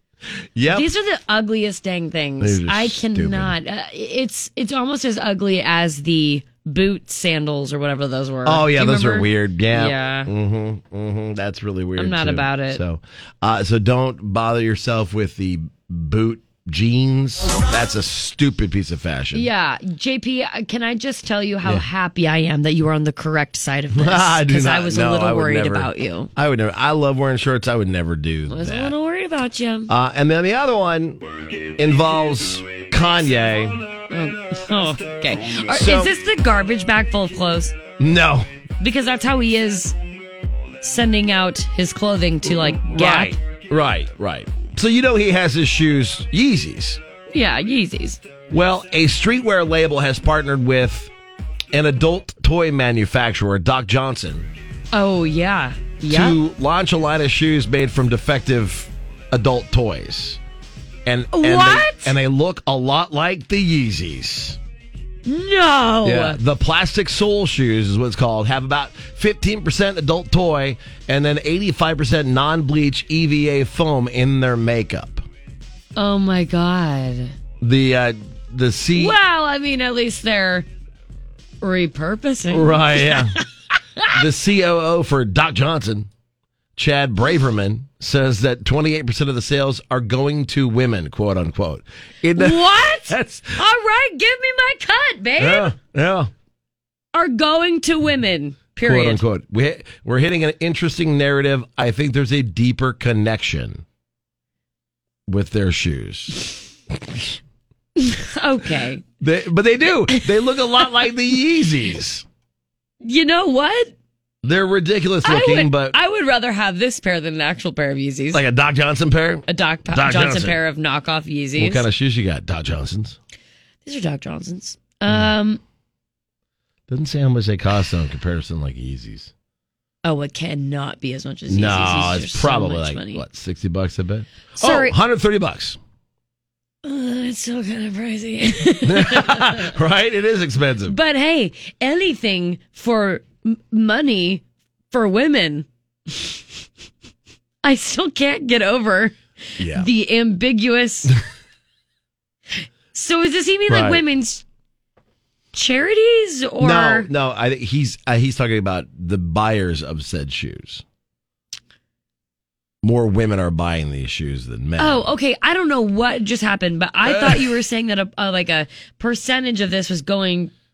Yep. These are the ugliest dang things. They're just I stupid. cannot. Uh, it's it's almost as ugly as the boot sandals or whatever those were. Oh Do yeah, you those are remember? weird. Yeah, Yeah. Mm-hmm, mm-hmm. That's really weird. I'm not too. about it. So, uh, so don't bother yourself with the boot jeans. That's a stupid piece of fashion. Yeah, JP, uh, can I just tell you how Yeah. happy I am that you were on the correct side of this? I do Because I, not- was no, a little I would worried never- about you. I would never. I love wearing shirts. I would never do I was a that. little worried about you. Uh, and then the other one involves Kanye. Oh, okay. Are- Uh, So- is this the garbage bag full of clothes? No, Because that's how he is sending out his clothing to like Gap. right, right, right. So you know he has his shoes Yeezys. Yeah, Yeezys. Well, a streetwear label has partnered with an adult toy manufacturer, Doc Johnson, Oh yeah, yeah. to launch a line of shoes made from defective adult toys. And and they- What? and they look a lot like the Yeezys. no. Yeah, the plastic sole shoes is what it's called. Have about 15% adult toy and then 85% non-bleach EVA foam in their makeup. Oh my god. The uh the C Well, I mean, at least they're repurposing. Right, yeah. the COO for Doc Johnson, Chad Braverman, says that 28% of the sales are going to women, quote unquote. It- What? That's, All right, give me my cut, babe. yeah, yeah. Are going to women. Period. Quote unquote. We, we're hitting an interesting narrative. I think there's a deeper connection with their shoes. Okay. They, but they do. They look a lot like the Yeezys. You know what? They're ridiculous I looking, would, but I would rather have this pair than an actual pair of Yeezys. like a Doc Johnson pair. a Doc, Pa- Doc Johnson, Johnson. pair of knockoff Yeezys. What kind of shoes you got? Doc Johnson's. These are Doc Johnsons. Mm. Um. Doesn't say how much they cost though in comparison, to, like Yeezys. Oh, it cannot be as much as Yeezys. No, Yeezys are it's so probably much like money. what sixty bucks. I bet. Sorry. Oh, 130 bucks. Uh, it's still kind of pricey. right? It is expensive. But hey, anything for m- money for women. I still can't get over Yeah. the ambiguous. so, does this he mean like Right. women's charities or? no, no. I think he's uh, he's talking about the buyers of said shoes. More women are buying these shoes than men. Oh, okay. I don't know what just happened, but I thought you were saying that a, a like a percentage of this was going.